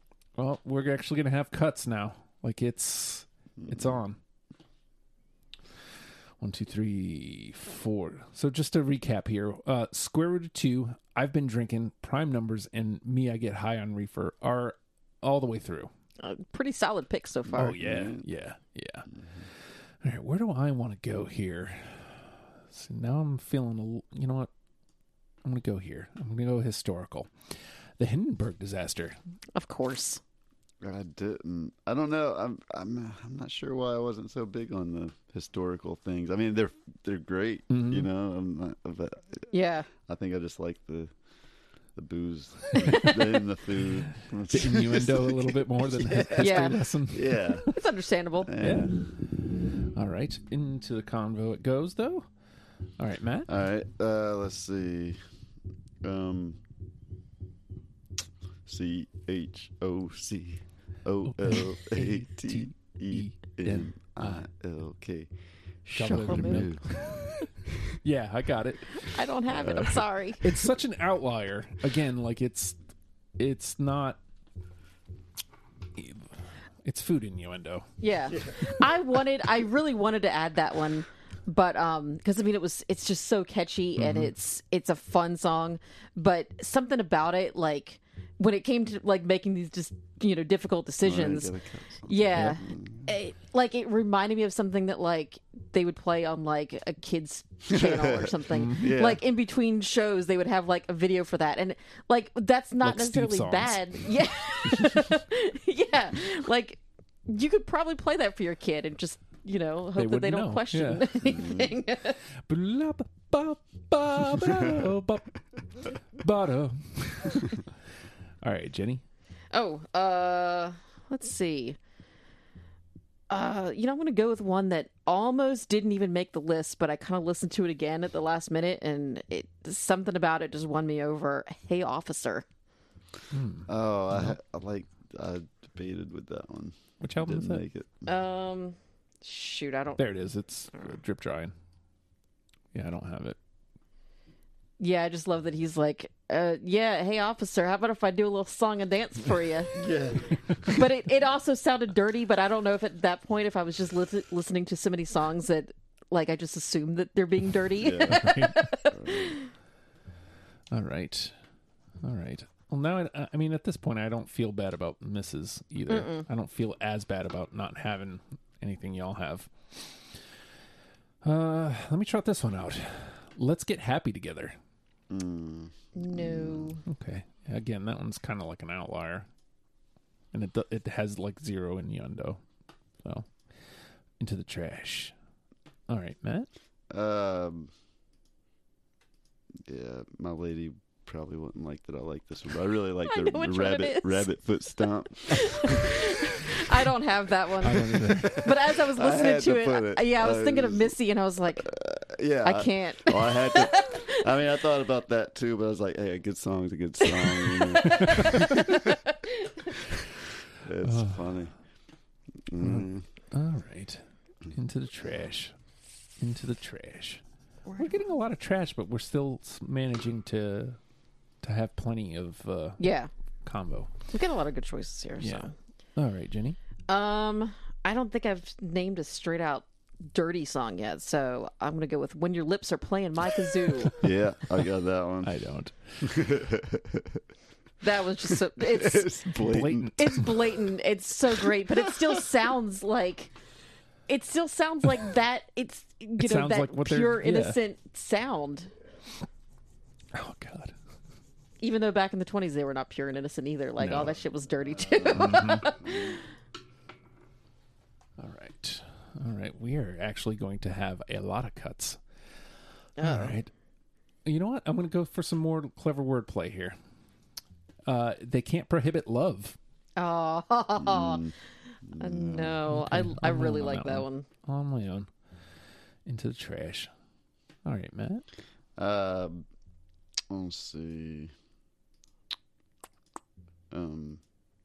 Well, we're actually gonna have cuts now. Like it's it's on. One, two, three, four. So just to recap here, uh square root of two, I've been drinking prime numbers and me I get high on reefer are all the way through. Uh, pretty solid pick so far. Oh yeah, yeah, yeah. All right, Mm-hmm. where do I want to go here? So now I'm feeling a. l- You know what? I'm gonna go here. I'm gonna go historical. The Hindenburg disaster. Of course. I didn't. I don't know. I'm I'm uh, I'm not sure why I wasn't so big on the historical things. I mean, they're they're great, Mm-hmm. you know. I'm not, but Yeah. I think I just like the the booze and the food. The innuendo a little bit more than the history Yeah. lesson. yeah. It's understandable. Yeah. All right, into the convo it goes though. All right, Matt. All right. Uh, let's see. Um. C H O C O L A T E N I L K. Chocolate Chocolatey. Yeah, I got it. I don't have it. I'm sorry. It's such an outlier. Again, like it's it's not. e, It's food innuendo. Yeah. I wanted I really wanted to add that one. But um cuz I mean it was it's just so catchy and it's it's a fun song, but something about it like when it came to like making these just you know difficult decisions. gotta cut some. yeah. It, like it reminded me of something that like they would play on like a kids channel or something. Mm-hmm. Like in between shows they would have like a video for that and like that's not Like Steve necessarily songs. bad. Yeah. yeah. Like you could probably play that for your kid and just you know hope that they wouldn't don't know, question yeah. anything Blah, ba, ba, ba, ba, ba, ba, da. All right, Jenny. oh uh let's see uh you know i'm gonna go with one that almost didn't even make the list but i kind of listened to it again at the last minute and it something about it just won me over hey officer Oh, I, I like. I debated with that one. Which album is Didn't that? make it. um shoot i don't There it is. It's uh, drip drying. Yeah, I don't have it. yeah i just love that he's like uh yeah hey officer how about if i do a little song and dance for you Yeah. but it, it also sounded dirty but i don't know if at that point if i was just lis- listening to so many songs that like i just assumed that they're being dirty All right, all right. Well, now I, I mean, at this point, I don't feel bad about misses either. I don't feel as bad about not having anything y'all have. Uh, let me trot this one out. Let's get happy together. Mm. no Okay. Again, that one's kind of like an outlier, and it do- it has like zero innuendo. So into the trash. All right, Matt. Um. Yeah, my lady probably wouldn't like that. I like this one, but I really like I the know which one it rabbit is. rabbit foot stomp. i don't have that one but as i was I listening had to, to put it, it. I- yeah i was I Uh, thinking of was- missy and i was like yeah, i can't Well, I had to. I mean, I thought about that too, but I was like, "Hey, a good song's a good song." you know. it's funny. Mm. All right, into the trash. Into the trash. We're getting a lot of trash, but we're still s- managing to to have plenty of uh, yeah combo. we got a lot of good choices here Yeah. All right, Jenny. so um i don't think i've named a straight out dirty song yet so i'm gonna go with when your lips are playing my kazoo Yeah, I got that one. I don't. that was just so it's it's blatant. Blatant. It's blatant. It's so great, but it still sounds like it still sounds like that. It's you know sounds that like what they're- pure yeah. innocent sound. Oh God. Even though back in the twenties they were not pure and innocent either. Like all No. that shit was dirty too. we are actually going to have a lot of cuts. Oh. All right. You know what? I'm going to go for some more clever wordplay here. Uh, they can't prohibit love. Oh, Mm. Uh, no. I, I I'm really on like that that one. one. on my own into the trash. All right, Matt. Um, let's see. Um,